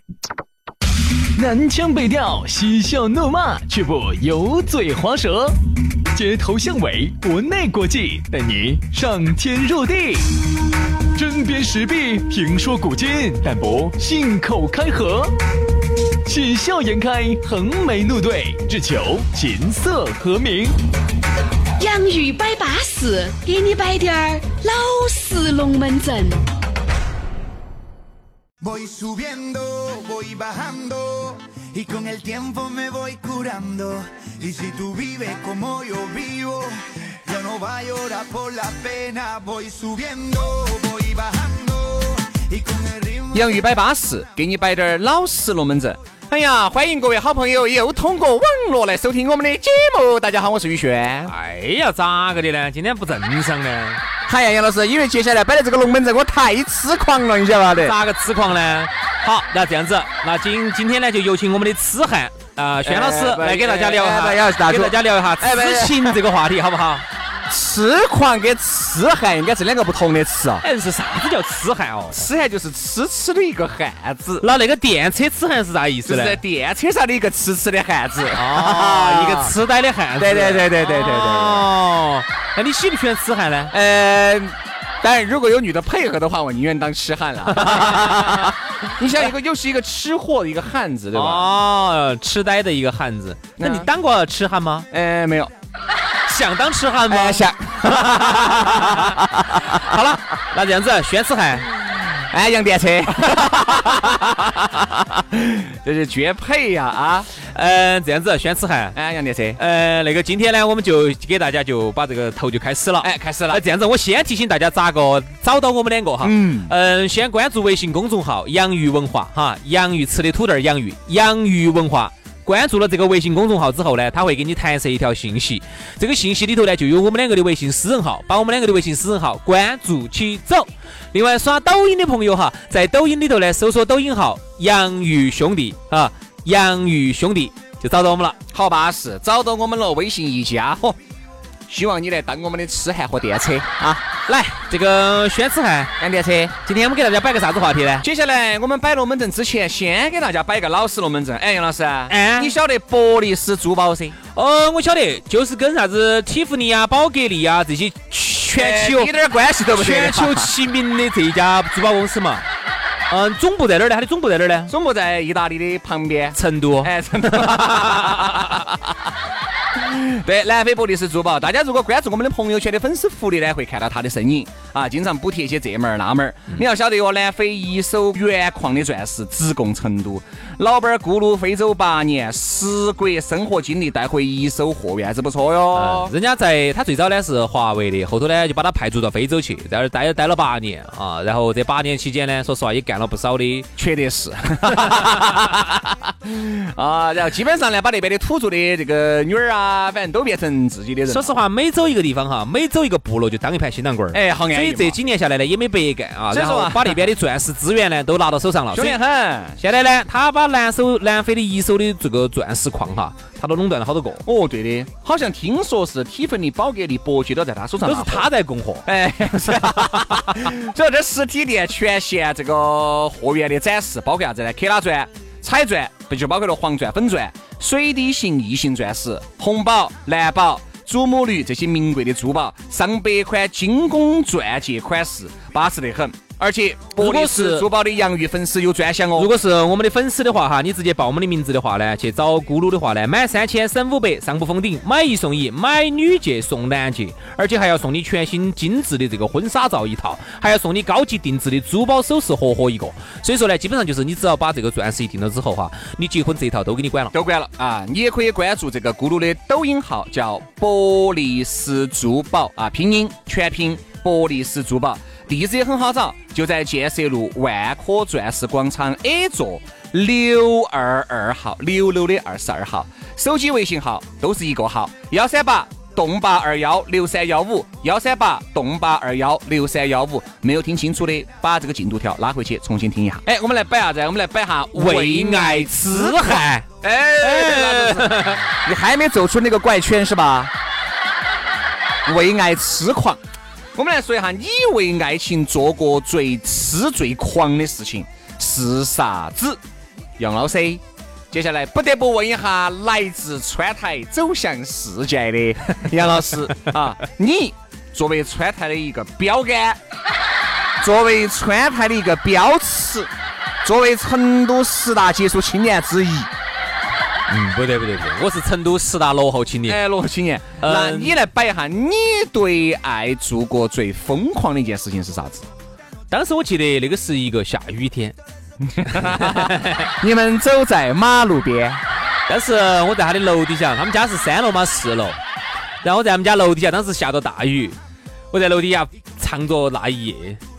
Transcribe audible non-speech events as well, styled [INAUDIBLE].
南腔北调，嬉笑怒骂，却不油嘴滑舌；街头巷尾，国内国际，带你上天入地。针砭时弊，评说古今，但不信口开河。喜笑颜开，横眉怒对，只求琴瑟和鸣。洋芋摆巴士，给你摆点儿老式龙门阵。 Voy subiendo, voy bajando y con el tiempo me voy curando. Y si tú vives como yo vivo, yo no voy a llorar por la pena. Voy subiendo, voy bajando y con el ritmo... 洋芋摆巴适，给你摆点儿老实龙门阵。哎呀，欢迎各位好朋友又通过网络来收听我们的节目。大家好，我是宇轩。哎呀，咋个的呢？今天不正常呢？ [LAUGHS] 哎呀，杨老师，因为接下来摆的这个龙门阵，我太痴狂了，你晓得 [LAUGHS] 吧？咋个痴狂呢？好，那这样子，那今今天呢，就有请我们的痴汉啊，轩老师哎不来给大家聊一哎不下，要大给叔大家聊一下哎不痴情这个话题，好不 [LAUGHS] 好？痴狂跟痴汉应该是两个不同的词啊。哎，是啥子叫痴汉哦？痴汉就是痴痴的一个汉子，那那个电车痴汉是啥意就思是呢在？电车上的一个痴痴的汉 [LAUGHS] 子。哦，一个。痴呆的汉子。对对对对对对对对。哦，那你喜不喜欢痴汉呢？呃，当然如果有女的配合的话，我宁愿当痴汉 [LAUGHS] 了。你想一个又是一个吃货的一个汉子，对吧？哦，痴呆的一个汉子。那你嗯当过痴汉吗？哎，没有，想当痴汉吗？哎，下，好了，那这样子，轩痴汉。哎，杨电车， [LAUGHS] 这是绝配呀啊！嗯、这样子，宣痴汉。哎，杨电车，呃，那个今天呢，我们就给大家就把这个头就开始了。哎，开始那了，这样子，我先提醒大家咋个找到我们两个哈。嗯嗯。先关注微信公众号“洋芋文化”哈，洋芋吃的土豆儿，洋芋，洋芋文化。关注了这个微信公众号之后呢，他会给你弹射一条信息，这个信息里头呢就有我们两个的微信私人号，把我们两个的微信私人号关注起走。另外，刷抖音的朋友哈，在抖音里头呢搜索抖音号“洋芋兄弟”啊，“洋芋兄弟”就找到我们了。好巴适，找到我们了，微信一加伙，希望你来当我们的痴汉和电车啊！来，这个宣子涵，杨电车，今天我们给大家摆个啥子话题呢？接下来我们摆龙门阵之前，先给大家摆个老实龙门阵。哎，杨老师，哎你晓得伯利斯珠宝噻？哦，我晓得，就是跟啥子蒂芙尼呀、宝格丽呀啊这些全球哎一点儿关系都不得全球齐名的这一家珠宝公司嘛。嗯，总部在哪儿呢？它的总部在哪儿呢？ [LAUGHS] 总部在意大利的旁边。成都。哎，真的。 [LAUGHS] 对，南非伯利斯珠宝，大家如果关注我们的朋友圈的粉丝福利呢，会看到他的身影啊，经常补贴一些这门儿那门儿。嗯你要晓得哟，南非一手原矿的钻石直供成都，老板儿咕噜非洲八年，十国生活经历带回一手货源，子不错哟嗯，。人家在他最早呢是华为的，后头呢就把他派驻到非洲去，在那儿待待了八年啊。然后这八年期间呢，说实话也干了不少的缺德是。 [LAUGHS] 啊，然后基本上呢，把那边的土著的这个女儿啊，反正都变成自己的人了。说实话，每走一个地方哈，每走一个部落就当一盘新郎官儿。哎好安逸嘛所以这几年下来呢，也没白干啊。所以然说啊后把那边的钻石资源呢都拿到手上了。凶所以得很。现在呢，他把南手南非的一手的这个钻石矿哈，他都垄断了好多个，哦，对的，好像听说是蒂芬尼、宝格丽、伯爵都在他手上，都是他。在供货。哎， [LAUGHS] 是 [LAUGHS] 所以这实体店全线这个货源的展示，包括啥子呢？克拉钻、彩钻，不就包括了黄钻、粉钻、水滴形异形钻石、红宝、蓝宝。祖母绿这些名贵的珠宝，上百款精工钻戒款式，巴适得很。而且，如伯果利斯是珠宝的洋芋粉丝有专享哦。如果是我们的粉丝的话哈，你直接报我们的名字的话呢，去找咕噜的话呢，满三千省五百，上不封顶，买一送一，买女戒送男戒，而且还要送你全新精致的这个婚纱照一套，还要送你高级定制的珠宝首饰盒盒一个。所以说呢，基本上就是你只要把这个钻石一定了之后哈，你结婚这一套都给你管了。都关了啊！你也可以关注这个咕噜的抖音号，叫伯利斯珠宝啊，拼音全拼伯利斯珠宝，地址也很好找，就在建设路万科钻石广场 A 座六二二号，六楼的二十二号，手机微信号都是一个号，幺三八洞八二幺六三幺五幺三八洞八二幺六三幺五，没有听清楚的，把这个进度条拉回去重新听一下。哎，我们来摆啥子？我们来摆下为爱痴汉，哎，你还没走出那个怪圈是吧？为爱痴狂。我们来说一下，你为爱情做过最痴最狂的事情是啥子？杨老师，接下来不得不问一下来自川台走向世界的杨老师啊，你作为川台的一个标杆，作为川台的一个标尺，作为成都十大杰出青年之一，嗯，不对不对不对，我是成都十大落后青年。哎，罗青年，那嗯你来摆一下，你对爱做过最疯狂的一件事情是啥子？当时我记得那个是一个下雨天，你们走在马路边，当时我在他的楼底下，他们家是三楼嘛四楼，然后我在他们家楼底下，当时下着大雨，我在楼底下唱着那一夜，